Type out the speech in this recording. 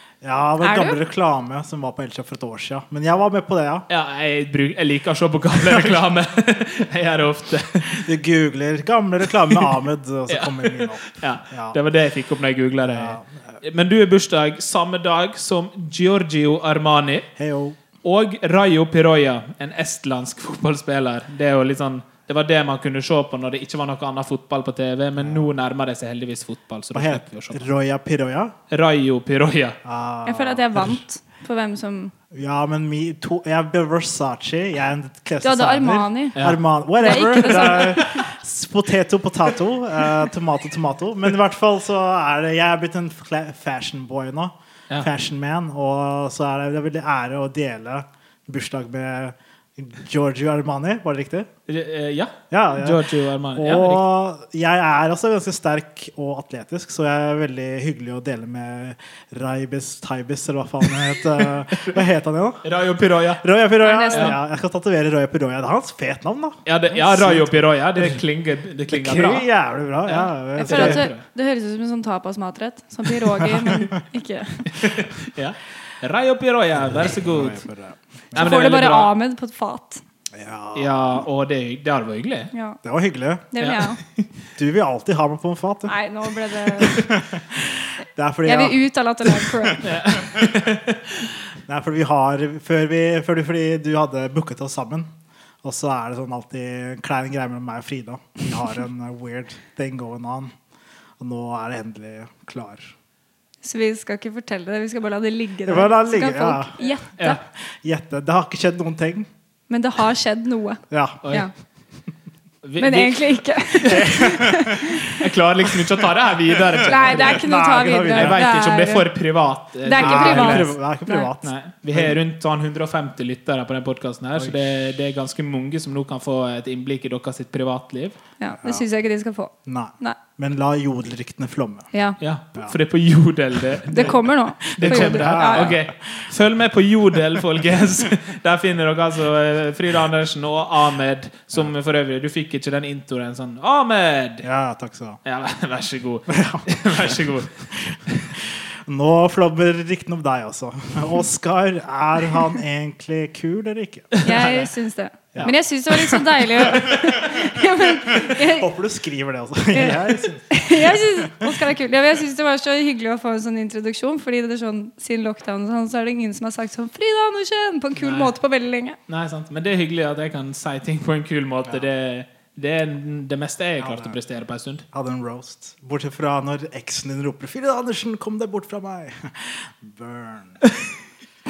ja, det var Er du? gammel reklame som var på Elkjøp for et år siden. Men jeg var med på det, ja. Ja, jeg, bruk, jeg liker å se på gamle reklamer. Jeg gjør det ofte. Du googler gamle reklame med Ahmed, og så Ja. kommer min opp. Ja, Ja. Det var det jeg fikk opp når jeg googla det. Men du er bursdag samme dag som Giorgio Armani Heyo. og Rayo Piroya, en estlandsk fotballspiller. Det er jo litt sånn det var det man kunne se på når det ikke var noe annet fotball på TV. Men nå nærmer det seg heldigvis fotball. Så Hva da slipper vi å se heter Roya Piroya? på. Rayo Piroya. Ah, Jeg føler at Eh, jeg vant på hvem som ja, men mi, to, jeg er Versace. Jeg er en Du hadde klesdesigner. Armani. Ja. Armani. Det Whatever. er ikke det samme. Det er s- potato, potato. eh, tomato, tomato. Men i hvert fall så er det Jeg er blitt en fla- fashion boy nå. Ja. Fashion man. Og så er det, det er veldig ære å dele bursdag med Giorgio Armani, var det riktig? Eh, Ja. Ja, ja. Giorgio Armani. Ja, riktig. Og jeg er også ganske sterk og atletisk, så jeg er veldig hyggelig å dele med Raibes Taibes, eller hva faen han het. eh, Hva het han igjen, da? Rayo Piroya. Roya Piroya. Ja, nesten. Ja, jeg skal tatovere Roya Piroya. Det er hans fet navn, da. Ja, det, ja Rayo Piroya. Det klinger, det klinger Kry, bra. jævlig bra. Ja, Jeg jeg føler vet at ikke. det, det høres ut som en sånn tapasmatrett. Sånn piroger, men ikke. Ja. Rayo Piroya, vær så god. Roya Piroya. Nei, Så men det er får du veldig bare bra. Ahmed på et fat. Ja, Ja, og det, det hadde vært hyggelig. Ja, det var hyggelig. det Ja. vil jeg òg. Du vil alltid ha meg på en fat. du. Nei, nå ble det Det er fordi, Jeg ja, vil ut av Latterland Pro. det er fordi vi har før vi, før du, Fordi du hadde booket oss sammen. Og så er det sånn alltid en klein greie mellom meg og Frida. Vi har en eh, weird thing going on. Og nå er det endelig klar. Så vi skal ikke fortelle det. Vi skal bare la det ligge Vi der. bare la det Så kan ligge, folk gjette. Ja. Gjette. Det har ikke skjedd noen ting. Men det har skjedd noe. Ja. Oi. Ja. Vi, Men vi, egentlig ikke. jeg klarer liksom ikke å ta det her videre. Nei, det er ikke noe å ta Nei, ikke noe videre. Jeg veit ikke om det er for privat. eh, Det er ikke Nei, privat. Det er ikke privat. Nei. Vi har rundt sånn 150 lyttere på den podkasten, så det, det er ganske mange som nå kan få et innblikk i deres sitt privatliv. Ja, det syns jeg ikke de skal få. Nei. Nei. Men la jodelryktene flomme. Ja. Ja, For det er på Jodel det, Det kommer nå. det På kommer. jorda. det her. Ja, ja. Ok. Følg med på Jodel, folkens. Der finner dere altså eh, Frida Andersen og Ahmed, som for øvrig Du fikk ikke den introen sånn Ahmed! Ja, takk skal du ha. Ja, vær så god. Vær så god. Nå flommer ryktene om deg også. Oskar, er han egentlig kul eller ikke? Jeg syns det. Ja. Men jeg syns det var litt så deilig å ja, men, jeg, Håper du skriver det altså. også. Jeg synes- jeg synes, Oskar er kul. Ja, men jeg syns det var så hyggelig å få en sånn introduksjon. Fordi det er sånn, Siden lockdown og sånn, så er det ingen som har sagt sånn 'Frida Andersen!' på en kul Nei. måte på veldig lenge. Nei, sant. Men det er hyggelig at jeg kan si ting på en kul måte. Det, det er det meste jeg har klart å prestere på en stund. Hadde en roast. Bortsett fra når eksen din roper 'Frida Andersen, kom deg bort fra meg'. Burn.